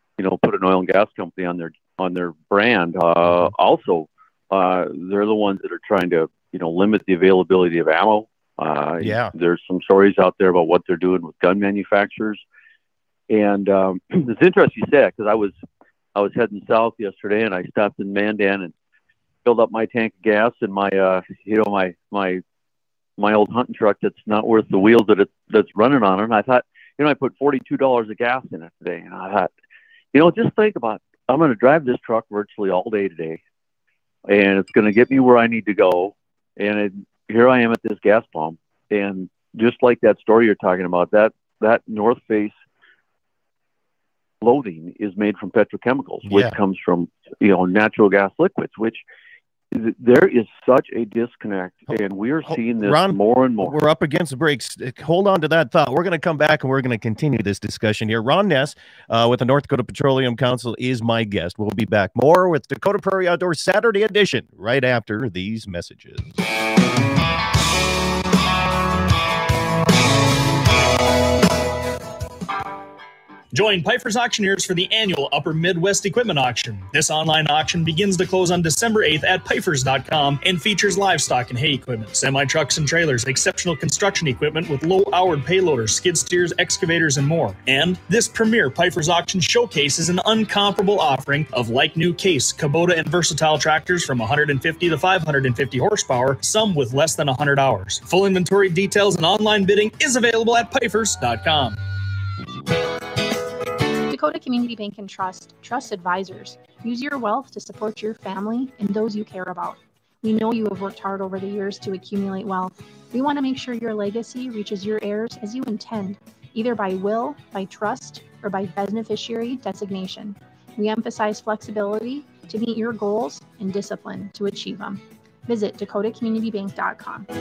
you know, put an oil and gas company on their on their brand. Uh, also, uh, they're the ones that are trying to, you know, limit the availability of ammo. Uh, yeah, there's some stories out there about what they're doing with gun manufacturers And um, it's interesting you say that because I was I was heading south yesterday and I stopped in Mandan and filled up my tank of gas and my uh, you know my my my old hunting truck that's not worth the wheels that it that's running on it. And I thought, you know, I put forty two dollars of gas in it today, and I thought, you know, just think about I'm going to drive this truck virtually all day today, and it's going to get me where I need to go. And it, here I am at this gas pump, and just like that story you're talking about, that that North Face clothing is made from petrochemicals, which Yeah. comes from you know natural gas liquids, which there is such a disconnect, and we are seeing this Ron, more and more. We're up against the breaks. Hold on to that thought. We're going to come back and we're going to continue this discussion here. Ron Ness uh, with the North Dakota Petroleum Council is my guest. We'll be back more with Dakota Prairie Outdoor Saturday edition right after these messages. Join Pifer's Auctioneers for the annual Upper Midwest Equipment Auction. This online auction begins to close on December 8th at Pifers.com and features livestock and hay equipment, semi trucks and trailers, exceptional construction equipment with low hourd payloaders, skid steers, excavators, and more. And this premier Pifer's Auction showcases an uncomparable offering of like new case, Kubota, and versatile tractors from 150 to 550 horsepower, some with less than 100 hours. Full inventory details and online bidding is available at Pifers.com. Dakota Community Bank and Trust, Trust Advisors. Use your wealth to support your family and those you care about. We know you have worked hard over the years to accumulate wealth. We want to make sure your legacy reaches your heirs as you intend, either by will, by trust, or by beneficiary designation. We emphasize flexibility to meet your goals and discipline to achieve them. Visit dakotacommunitybank.com.